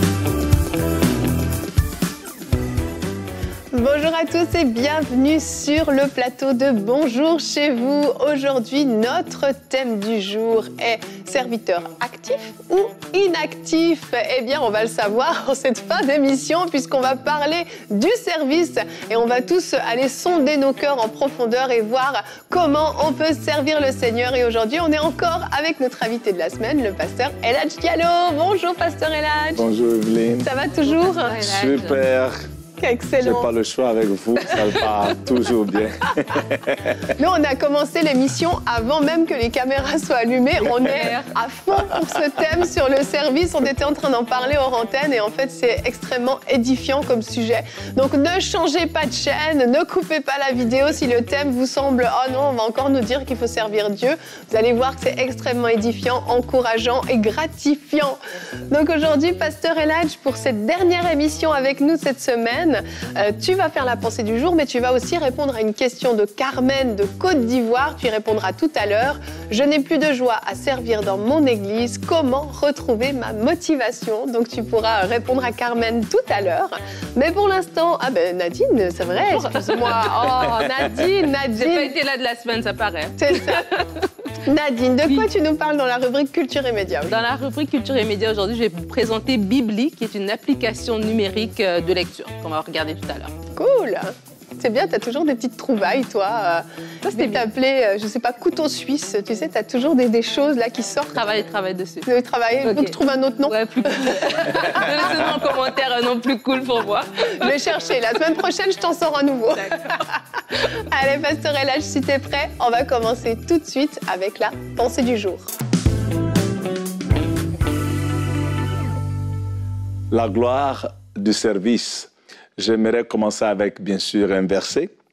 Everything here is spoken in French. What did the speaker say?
Bonjour à tous et bienvenue sur le plateau de Bonjour chez vous. Aujourd'hui, notre thème du jour est serviteur actif ou inactif? Eh bien, on va le savoir en cette fin d'émission puisqu'on va parler du service et on va tous aller sonder nos cœurs en profondeur et voir comment on peut servir le Seigneur. Et aujourd'hui, on est encore avec notre invité de la semaine, le pasteur Eladj Diallo. Bonjour, pasteur Eladj. Bonjour Evelyne. Ça va toujours? Super. Excellent. J'ai pas le choix avec vous, ça part toujours bien. Nous, on a commencé l'émission avant même que les caméras soient allumées. On est à fond pour ce thème sur le service. On était en train d'en parler hors antenne et en fait, c'est extrêmement édifiant comme sujet. Donc, ne changez pas de chaîne, ne coupez pas la vidéo si le thème vous semble oh non, on va encore nous dire qu'il faut servir Dieu. Vous allez voir que c'est extrêmement édifiant, encourageant et gratifiant. Donc aujourd'hui, Pasteur Eladj, pour cette dernière émission avec nous cette semaine, euh, tu vas faire la pensée du jour, mais tu vas aussi répondre à une question de Carmen de Côte d'Ivoire. Tu y répondras tout à l'heure. Je n'ai plus de joie à servir dans mon église. Comment retrouver ma motivation? Donc tu pourras répondre à Carmen tout à l'heure. Mais pour l'instant, ah ben Nadine, c'est vrai, excuse-moi. Oh Nadine, Nadine. J'ai pas été là de la semaine, ça paraît. C'est ça. Nadine, de quoi tu nous parles dans la rubrique Culture et Médias Dans la rubrique Culture et Médias, aujourd'hui, je vais vous présenter Bibli, qui est une application numérique euh, de lecture qu'on va regarder tout à l'heure. Cool c'est bien, tu as toujours des petites trouvailles, toi. Ça, c'était euh, je sais pas, couteau suisse. Tu sais, tu as toujours des, choses là qui sortent. Travaille, travaille dessus. Tu travailler. Okay. trouve un autre nom. Ouais, plus cool. Laissez-moi en commentaire un nom plus cool pour moi. Je vais chercher. La semaine prochaine, je t'en sors un nouveau. Allez, Pasteur Elage, si tu es prêt, on va commencer tout de suite avec la pensée du jour. La gloire du service. J'aimerais commencer avec, bien sûr, un verset